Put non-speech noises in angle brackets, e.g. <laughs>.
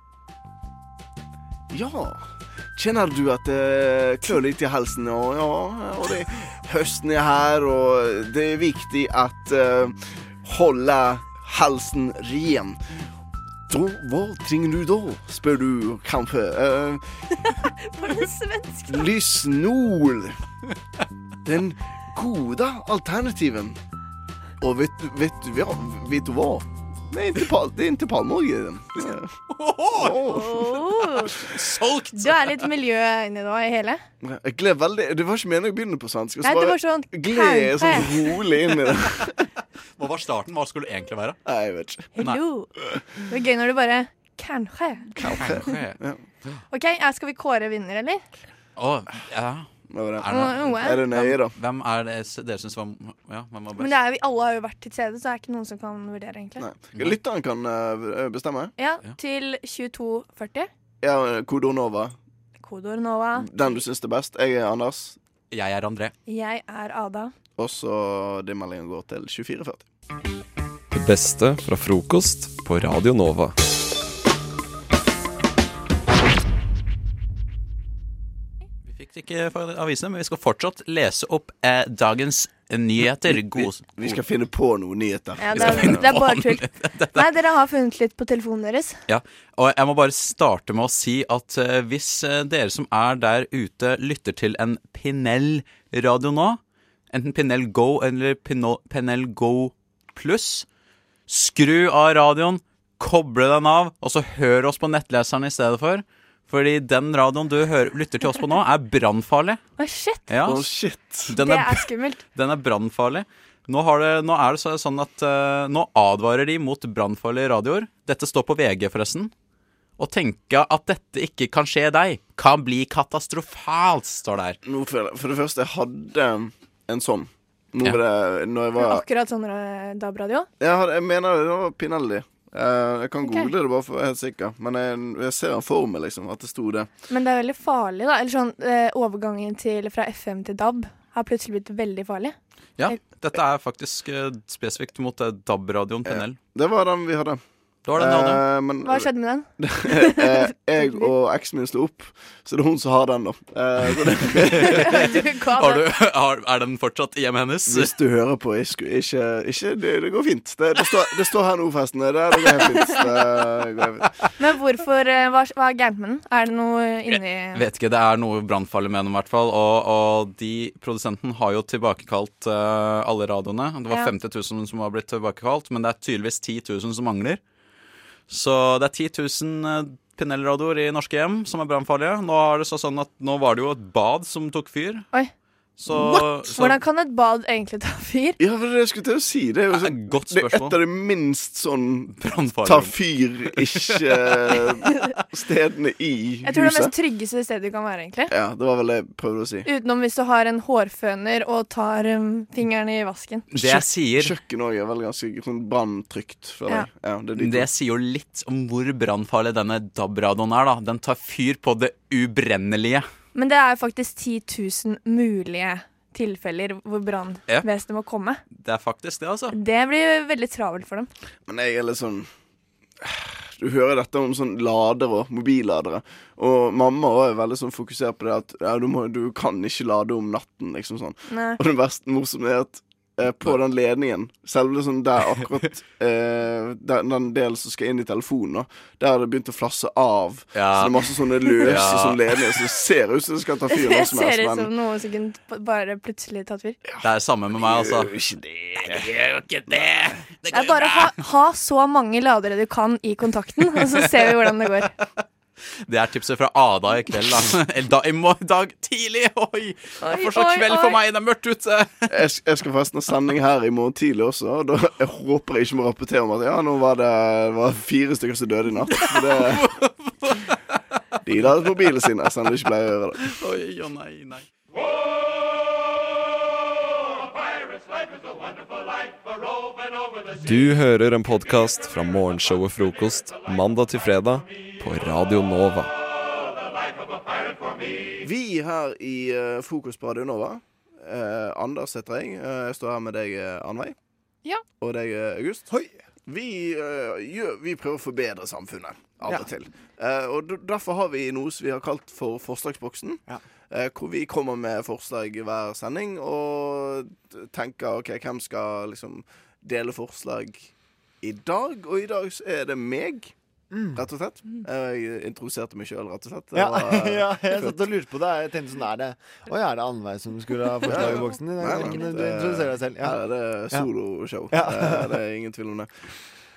Ja. Kjenner du at det klør litt i halsen? Og, ja, og det, høsten er her, og det er viktig at eh, holde halsen ren. Da, hva trenger du da, spør du kanskje. Eh, Var det svensk? Lysnol. Den gode alternativen. Og vet, du- vet, du hva- vet du hva? Det er ikke, pal det er ikke palmeolje i den. Oh. <laughs> Solgt! Du er litt miljø inni nå i hele. Jeg gled veldig Det var ikke meningen å begynne på svensk. Nei, det var sånn gled sånn krampe. rolig inn i det. <laughs> Hva var starten? Hva skulle det egentlig være? Nei, jeg vet ikke. Hello. Det er gøy når du bare Kanskje. Kanskje. OK, eh, skal vi kåre vinner, eller? Å, ja. Mm, wow. Er det nøye, da? Hvem er det s- dere syns var Ja, hvem var Men best? det er, vi alle har jo vært til stede, så det er ikke noen som kan vurdere, egentlig. Lytteren kan eh, bestemme. Ja, til 2240. Ja, Kodonova. Kodord Nova. Mm. Den du syns er best. Jeg er Anders. Jeg er André. Jeg er Ada. Og så det meldingen går til 2440. Det beste fra frokost på Radio Nova. Vi fikk det ikke fra avisene, men vi skal fortsatt lese opp eh, dagens nyheter. God, Vi skal finne på noen nyheter. Ja, det, er, det er bare tull. <laughs> Nei, dere har funnet litt på telefonen deres. Ja, og jeg må bare starte med å si at eh, hvis eh, dere som er der ute lytter til en Pinell-radio nå, enten Pinell Go eller Pino- Pinell Go Pluss, skru av radioen, koble den av, og så hør oss på nettleseren i stedet for. Fordi den radioen du hører, lytter til oss på nå, er brannfarlig. Å, shit! Ja. Den Det er, er skummelt. den er brannfarlig. Nå, har det, nå er det så- sånn at eh, nå advarer de mot brannfarlige radioer. Dette står på VG, forresten. Å tenke at dette ikke kan skje deg, kan bli katastrofalt, står der. Nå føler jeg- For det første, jeg hadde en sånn. Nå var det Når jeg var Akkurat sånn eh, DAB-radio. Jeg, har, jeg mener det var Pinelli. Eh, jeg kan Ok. google det bare for å være helt sikker, men jeg, jeg ser han for meg, liksom, at det sto det. Men det er veldig farlig, da. Eller sånn eh, overgangen til, fra FM til DAB har plutselig blitt veldig farlig. Ja, dette er faktisk eh, spesifikt mot eh, DAB-radioen Pinnell. Det var den vi hadde. Det var den jeg hadde. Eh, men- Hva skjedde med den? <laughs> Eh, jeg og eksen min slo opp, så det er hun som har den, da. Eh, så <laughs> <laughs> det... Har du, har, er den fortsatt i hjemmet hennes? Hvis du hører på, ikke, ikke, ikke det, det går fint. Det, det, står, det står her nå, forresten. Det, det går helt fint. Det går helt fint. Men hvorfor eh, Hva, hva er gærent med den? Er det noe inni Vet ikke, det er noe brannfarlig med dem i hvert fall. Og, og de produsenten har jo tilbakekalt eh, alle radioene. Det var Ja. 50 000 som har blitt tilbakekalt, men det er tydeligvis 10 000 som mangler. Så det er 10 000 Pinell-radioer i norske hjem som er brannfarlige. Nå, er det så sånn at- nå var det jo et bad som tok fyr. Oi. Så, så Hvordan kan et bad egentlig ta fyr? Ja, for det jeg skulle til å si, det er jo sånn, godt det er spørsmål. et av de minst sånn Brannfarlig. ta <laughs> fyr-ikke-stedene eh, i Jeg tror det er det mest huset. tryggeste stedet du kan være, egentlig. Ja, det var vel det jeg prøvde å si. Utenom hvis du har en hårføner og tar um, fingeren i vasken. jeg sier- Kjøkken òg er vel ganske sånn branntrygt, føler jeg. Ja, det er de det sier jo litt om hvor brannfarlig denne DAB-radioen er. da Den tar fyr på det ubrennelige. Men det er faktisk 10 000 mulige tilfeller hvor brannvesenet må komme. Det er faktisk det, altså. Det blir veldig travelt for dem. Men jeg er litt sånn liksom, Du hører dette om sånn ladere, mobilladere. Og mamma også er veldig sånn fokusert på det at ja, du, må, du kan ikke lade om natten, liksom sånn. Nei. Og det verste morsomme er at eh, på den ledningen, selve sånn der <laughs> akkurat eh, den, den delen som skal inn i telefonen, da, der har det begynt å flasse av. Så Ja. det er masse sånne løse Ja. sånn ledninger som ser ut som det skal ta fyr nå <laughs> Jeg som ser helst. ut Men som noe som kunne p- bare plutselig tatt fyr. Det er samme med meg, altså. Nei, det gjør jo ikke det. Det er bare å ha, ha så mange ladere du kan i kontakten, og så ser vi hvordan det går. Det er tipset fra Ada i kveld, <laughs> da. Eller da, i mor- dag tidlig! Oi! Det er fortsatt oi, kveld oi. for meg, det er mørkt ute! jeg, sk- jeg skal forresten ha sending her i morgen tidlig også. Og da, <laughs> jeg håper jeg ikke må rapportere om at ja, nå var det, det var fire stykker som døde i natt. For det, de ladet mobilen sin, jeg sender ikke pleier å gjøre det. Oi, å nei, nei. Du hører en podkast fra morgenshowet Frokost mandag til fredag på Radio Nova. Vi her i eh, Fokus på Radio Nova. eh, Anders heter jeg. Eh, jeg står her med deg, uh, Annveig. Ja. Og deg, eh, August. Vi, eh, gjør, vi prøver å forbedre samfunnet av Ja. og til. Eh, og d- derfor har vi noe som vi har kalt for Forslagsboksen. eh, hvor vi kommer med forslag i hver sending og t- tenker OK, hvem skal liksom dele forslag i dag? Og i dag så er det meg. Rett og slett. Jeg introduserte meg sjøl, rett og slett. Mm. Det Ja, var- eh, <laughs> ja, jeg satt og lurte på det. Jeg tenkte sånn er det Å ja, er det Annveig som skulle ha forslag i boksen? din? Nei, nei, Men Du det- introduserer deg selv. Her er Ja. det soloshow. Ja. Eh, Det er ingen tvil om det.